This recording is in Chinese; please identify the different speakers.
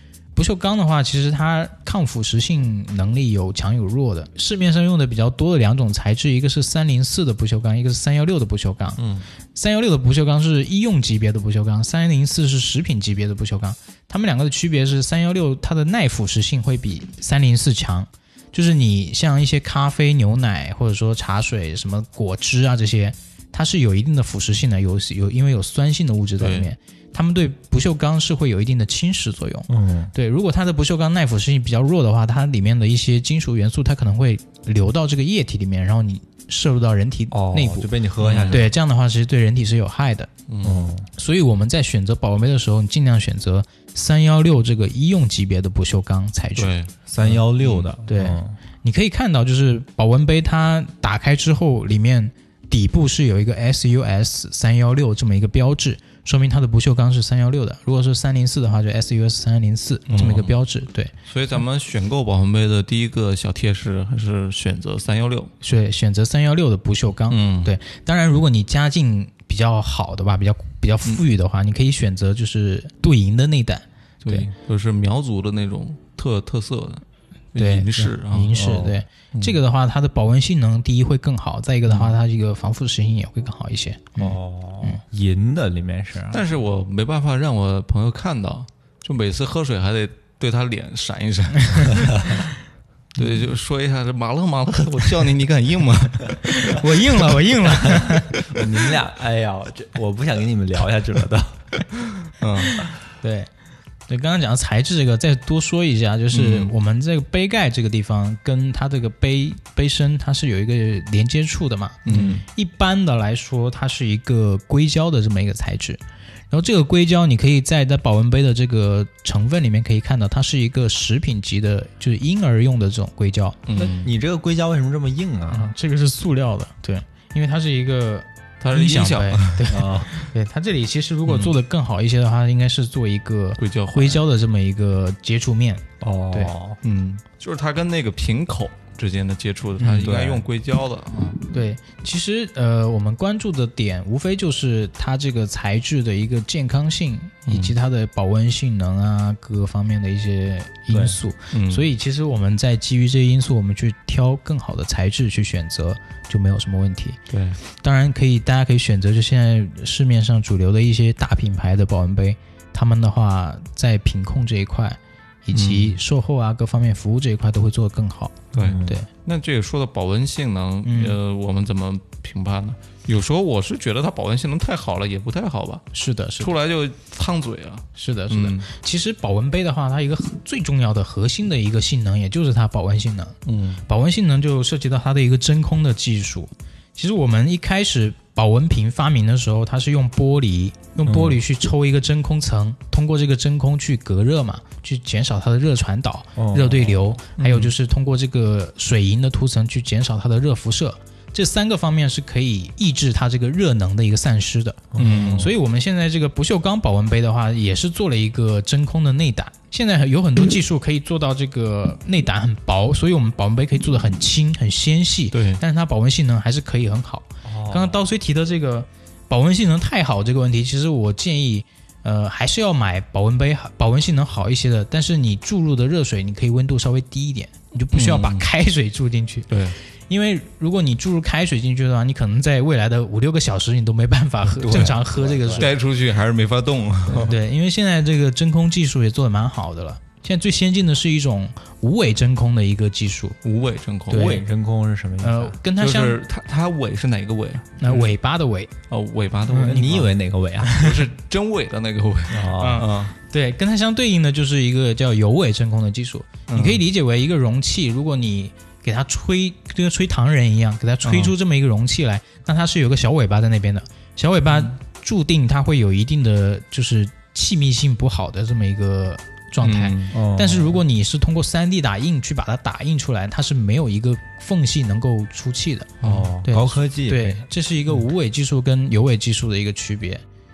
Speaker 1: 不锈钢的话，其实它抗腐蚀性能力有强有弱的。市面上用的比较多的两种材质，一个是三零四的不锈钢，一个是三幺六的不锈钢。
Speaker 2: 嗯，
Speaker 1: 三幺六的不锈钢是医用级别的不锈钢，三零四是食品级别的不锈钢。它们两个的区别是，三幺六它的耐腐蚀性会比三零四强，就是你像一些咖啡、牛奶或者说茶水、什么果汁啊这些，它是有一定的腐蚀性的，有有因为有酸性的物质在里面，它们对不锈钢是会有一定的侵蚀作用。
Speaker 3: 嗯，
Speaker 1: 对，如果它的不锈钢耐腐蚀性比较弱的话，它里面的一些金属元素它可能会流到这个液体里面，然后你摄入到人体
Speaker 3: 哦，
Speaker 1: 内部。
Speaker 3: 就被你喝
Speaker 2: 嗯
Speaker 3: 下去。，
Speaker 1: 对，这样的话其实对人体是有害的。
Speaker 3: 嗯，
Speaker 1: 所以我们在选择保温杯的时候，你尽量选择三幺六这个医用级别的不锈钢材质。
Speaker 2: 对，
Speaker 3: 三幺六的，
Speaker 1: 对
Speaker 3: 嗯
Speaker 1: 你可以看到，就是保温杯它打开之后，里面底部是有一个 SUS 三幺六这么一个标志，说明它的不锈钢是三幺六的。如果是三零四的话，就 SUS 三零四
Speaker 2: 嗯
Speaker 1: 这么一个标志。对，
Speaker 2: 所以咱们选购保温杯的第一个小贴士还是选择三幺六，
Speaker 1: 所以选择三幺六的不锈钢。
Speaker 2: 嗯，
Speaker 1: 啊对，当然如果你家境比较好的吧，比较比较富裕的话，你可以选择就是镀银的内胆。
Speaker 2: 对，就是苗族的那种特特色的
Speaker 1: 对，
Speaker 2: 银饰啊，
Speaker 1: 银饰
Speaker 2: 哦，
Speaker 1: 对、这个的话，它的保温性能第一会更好，再一个的
Speaker 2: 嗯
Speaker 1: 话，它这个防腐蚀性也会更好一些。
Speaker 3: 哦，银的里面是，啊
Speaker 2: 但是我没办法让我 朋友看到，就每次喝水还得对他脸闪一闪，对，
Speaker 1: 嗯
Speaker 2: 就说一下这马勒马勒，我叫你，你敢 应吗？
Speaker 1: 我硬了，我硬了。
Speaker 3: 你们俩，哎呀，这我不想跟你们聊下去了都。
Speaker 2: 嗯，
Speaker 1: 对，对，刚刚讲到材质这个，再多说一下，就是
Speaker 2: 嗯
Speaker 1: 我们这个杯盖这个地方跟它这个杯杯身它是有一个连接处的嘛。
Speaker 2: 嗯，
Speaker 1: 一般的来说，它是一个硅胶的这么一个材质。然后这个硅胶，你可以在它保温杯的这个成分里面可以看到，它是一个食品级的，就是婴儿用的这种硅胶。
Speaker 3: 那
Speaker 2: 嗯，
Speaker 3: 你这个硅胶为什么这么硬啊？
Speaker 1: 嗯这个是塑料的，对，因为它是一个
Speaker 2: 它是
Speaker 1: 音
Speaker 2: 音
Speaker 1: 响
Speaker 2: 响嗯
Speaker 1: 杯，对
Speaker 3: 啊，
Speaker 1: 对，它这里其实如果做的更好一些的话，应该是做一个
Speaker 2: 硅胶
Speaker 1: 硅，胶的这么一个接触面。对
Speaker 3: 哦，
Speaker 2: 嗯，就是它跟那个瓶口之间的接触的，它
Speaker 1: 嗯
Speaker 2: 应该
Speaker 3: 对
Speaker 2: 用硅胶的啊。
Speaker 1: 对，其实呃，我们关注的点无非就是它这个材质的一个健康性，以
Speaker 2: 嗯
Speaker 1: 及它的保温性能啊，各个方面的一些因素。
Speaker 2: 嗯，
Speaker 1: 所以其实我们在基于这些因素，我们去挑更好的材质去选择，就没有什么问题。
Speaker 2: 对，
Speaker 1: 当然可以，大家可以选择就现在市面上主流的一些大品牌的保温杯，他们的话在品控这一块，以及售后啊、各方面服务这一块都会做得更好。
Speaker 2: 对
Speaker 3: 嗯
Speaker 1: 对
Speaker 2: 那这个说到保温性能，
Speaker 1: 嗯
Speaker 2: 呃，我们怎么评判呢？有时候我是觉得它保温性能太好了，也不太好吧，
Speaker 1: 是的，是的，
Speaker 2: 出来就烫嘴了。
Speaker 1: 是的，是的。
Speaker 2: 嗯
Speaker 1: 其实保温杯的话，它一个最重要的核心的一个性能，也就是它保温性能。
Speaker 2: 嗯
Speaker 1: 保温性能就涉及到它的一个真空的技术。其实我们一开始保温瓶发明的时候，它是用玻璃，用玻璃去抽一个真空层，通过这个真空去隔热嘛，去减少它的热传导、
Speaker 3: 哦
Speaker 1: 热对流，还有就是通过这个水银的涂层去减少它的热辐射。这三个方面是可以抑制它这个热能的一个散失的。
Speaker 2: 嗯
Speaker 1: 所以我们现在这个不锈钢保温杯的话，也是做了一个真空的内胆。现在有很多技术可以做到这个内胆很薄，所以我们保温杯可以做的很轻、很纤细，
Speaker 2: 对，
Speaker 1: 但是它保温性能还是可以很好。
Speaker 2: 哦
Speaker 1: 刚刚刀虽提的这个保温性能太好这个问题，其实我建议，呃，还是要买保温杯保温性能好一些的，但是你注入的热水你可以温度稍微低一点，你就不需要把
Speaker 2: 嗯
Speaker 1: 开水注进去。
Speaker 2: 对，
Speaker 1: 因为如果你注入开水进去的话，你可能在未来的五六个小时你都没办法喝正常喝这个水。
Speaker 2: 带出去还是没法动。
Speaker 1: 对，因为现在这个真空技术也做得蛮好的了。现在最
Speaker 2: 嗯
Speaker 1: 先进的是一种无尾真空的一个技术，
Speaker 2: 无尾真空，
Speaker 1: 对
Speaker 3: 无尾真空是什么意思
Speaker 1: 呃
Speaker 3: 啊？，
Speaker 1: 跟它
Speaker 2: 就
Speaker 1: 像
Speaker 2: 是它它尾是哪个尾？啊
Speaker 1: 那尾巴的尾，
Speaker 2: 哦，尾巴的
Speaker 3: 呃
Speaker 2: 尾。
Speaker 3: 你以为哪个 尾啊？
Speaker 2: 不是真尾的那个尾
Speaker 3: 哦，
Speaker 2: 啊？
Speaker 1: 对，跟它相对应的就是一个叫有尾真空的技术。你可以
Speaker 2: 理
Speaker 1: 理解为一个容器，如果你给它吹，就跟吹糖人一样，给它吹出这么一个容器来，那它是有个小尾巴在那边的。小尾巴注定它会有一定的就是气密性不好的这么一个状态。
Speaker 2: 嗯
Speaker 3: 哦
Speaker 1: 但是如果你是通过 3D 打印去把它打印出来，它是没有一个缝隙能够出气的。
Speaker 3: 哦，
Speaker 1: 对
Speaker 3: 高科技，
Speaker 1: 对，这是一个无尾技术跟有尾技术的一个区别。